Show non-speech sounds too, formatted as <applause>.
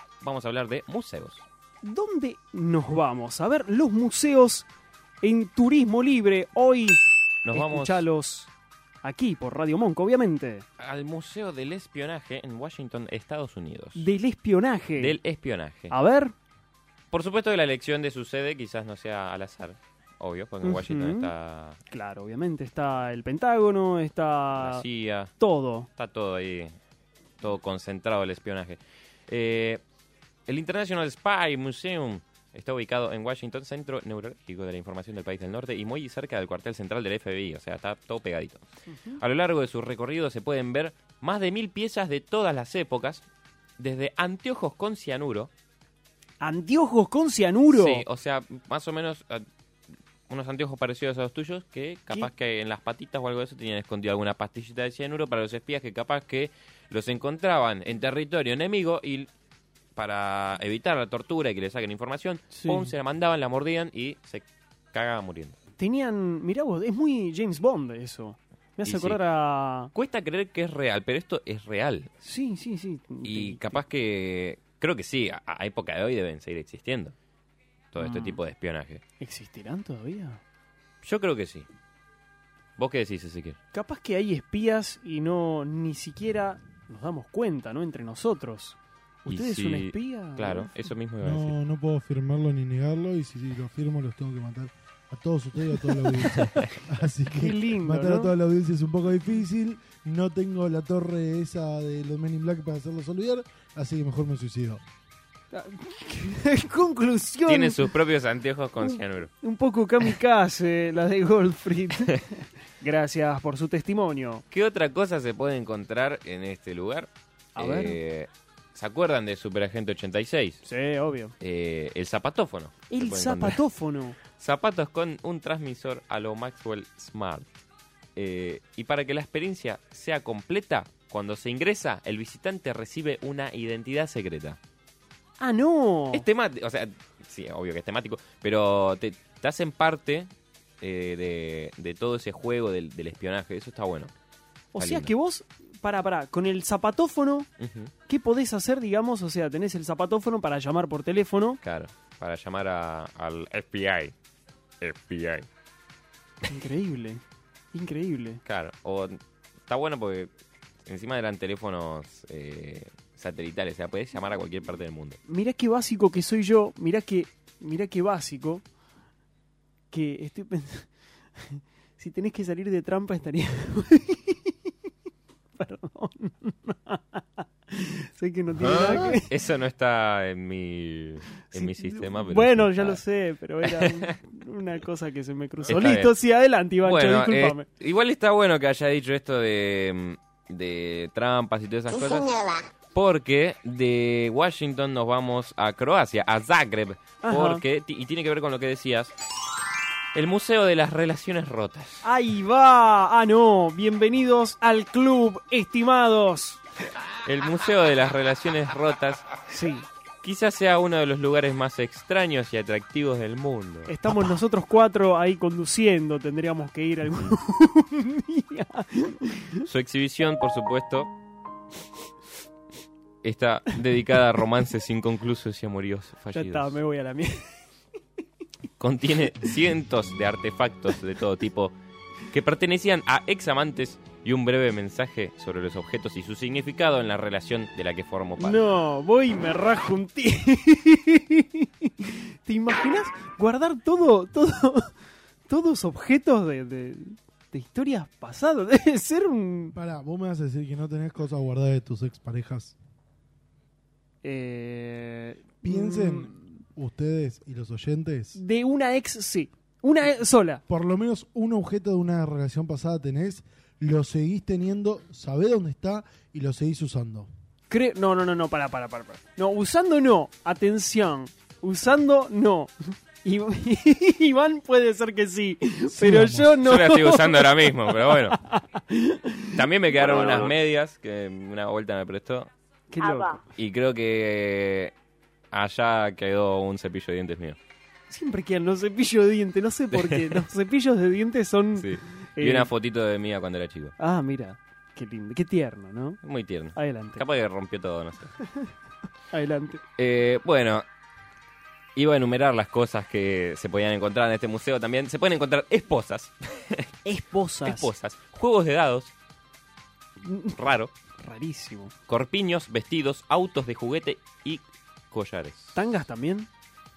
vamos a hablar de museos. ¿Dónde nos vamos? A ver, los museos en turismo libre. Hoy Nos vamos escuchalos aquí por Radio Monk, obviamente. al Museo del Espionaje en Washington, Estados Unidos. Del espionaje. Del espionaje. A ver, Por supuesto que la elección de su sede quizás no sea al azar. Obvio, porque en Washington Ujú. está claro, obviamente está el Pentágono, está la CIA, todo. Está todo ahí, todo concentrado el espionaje. Eh, el International Spy Museum está ubicado en Washington, centro neurológico de la información del país del norte y muy cerca del cuartel central del FBI, o sea, está todo pegadito. A lo largo de su recorrido se pueden ver más de mil piezas de todas las épocas, desde anteojos con cianuro, Anteojos con cianuro. Sí, o sea, más o menos eh, unos anteojos parecidos a los tuyos que capaz que en las patitas o algo de eso tenían escondido alguna pastillita de cianuro para los espías que capaz que los encontraban en territorio enemigo y para evitar la tortura y que le saquen información, Sí. pum, se la mandaban, la mordían y se cagaba muriendo. Tenían, mirá vos, es muy James Bond eso. Me Y sí. hace acordar a... Cuesta creer que es real, pero esto es real. Sí, sí, sí. Y Te- capaz que, creo que sí, a, a época de hoy deben seguir existiendo todo este Mm. tipo de espionaje. ¿Existirán todavía? Yo creo que sí. ¿Vos qué decís, Ezequiel? Capaz que hay espías y no ni siquiera nos damos cuenta, ¿no? Entre nosotros. Y ¿Usted es si- un espía? Claro, eso mismo iba a decir. No, no puedo firmarlo ni negarlo y si lo firmo los tengo que matar a todos ustedes y a toda <laughs> la audiencia. Así Qué que lindo, matar a ¿no? toda la audiencia es un poco difícil. No tengo la torre esa de los Men in Black para hacerlos olvidar, así que mejor me suicido. <laughs> Conclusión. Tiene sus propios anteojos con cianuro. Un poco kamikaze, la de Goldfried. <laughs> Gracias por su testimonio. ¿Qué otra cosa se puede encontrar en este lugar? A ver. Eh, ¿Se acuerdan de Superagente 86? Sí, obvio. Eh, el zapatófono. se El puede encontrar. zapatófono. <laughs> Zapatos con un transmisor a lo Maxwell Smart. Eh, y para que la experiencia sea completa, cuando se ingresa, el visitante recibe una identidad secreta. ¡Ah, no! Es temático, o sea, sí, obvio que es temático, pero te, te hacen parte eh, de, de todo ese juego del, del espionaje, eso está bueno. o está sea lindo. que vos, para, para, con el zapatófono, Ujú, ¿qué podés hacer, digamos? O sea, tenés el zapatófono para llamar por teléfono. Claro, para llamar a- al FBI. FBI. Increíble. Increíble. Claro, o está bueno porque encima eran teléfonos eh, satelitales, o sea, puedes llamar a cualquier parte del mundo. Mirá qué básico que soy yo. Mirá que, mirá qué básico. Que estoy pensando. <laughs> si tenés que salir de trampa, estaría. <laughs> Perdón. <laughs> sé que no tiene nada que. Eso no está en mi, en Sí, Ah. mi sistema. Pero bueno, sí Ah, ya está. lo sé, pero era un- una cosa que se me cruzó. Está Listo, bien. sí, adelante, Ivancho, Bueno, discúlpame. eh, igual está bueno que haya dicho esto de, mm, de trampas y todas esas cosas. Porque de Washington nos vamos a Croacia, a Zagreb. Ajá. Porque, ti- y tiene que ver con lo que decías, el Museo de las Relaciones Rotas. Ahí va. Ah, no. Bienvenidos al club, estimados. El Museo de las Relaciones Rotas Sí, quizás sea uno de los lugares más extraños y atractivos del mundo. Estamos nosotros cuatro ahí conduciendo, tendríamos que ir algún <laughs> día. Su exhibición, por supuesto, está dedicada a romances inconclusos y amoríos Ya fallidos. está, me voy a la mierda. contiene cientos de artefactos de todo tipo que pertenecían a ex amantes y un breve mensaje sobre los objetos y su significado en la relación de la que formó parte. No, voy y me rajo un ti. <laughs> ¿Te imaginas guardar todo, todo, <laughs> todos objetos de, de- de historias pasadas? <laughs> Debe ser un... Pará, vos me vas a decir que no tenés cosas guardadas de tus exparejas. eh, mm, Piensen. Ustedes y los oyentes, De una ex, sí. Una ex sola. por lo menos un objeto de una relación pasada tenés, lo seguís teniendo, sabés dónde está y lo seguís usando. Cre- no, no, no, no, para, para, para, para. No, usando no, atención. Usando no. Y- Iván puede ser que sí, pero vamos. yo no. Yo la estoy usando ahora mismo, pero bueno. También me quedaron unas medias que una vuelta me prestó Qué loco. y creo que Allá quedó un cepillo de dientes mío. Siempre quedan los cepillos de dientes, no sé por <laughs> qué. Los cepillos de dientes son. Sí. eh, Y una fotito de mía cuando era chico. Ah, mira. Qué lindo, qué tierno, ¿no? Muy tierno. Adelante, Capaz que rompió todo, no sé. adelante. Eh, bueno, iba a enumerar las cosas que se podían encontrar en este museo también. Se pueden encontrar esposas, Esposas. esposas, juegos de dados, raro, Rarísimo. corpiños, vestidos, autos de juguete y collares. ¿Tangas también?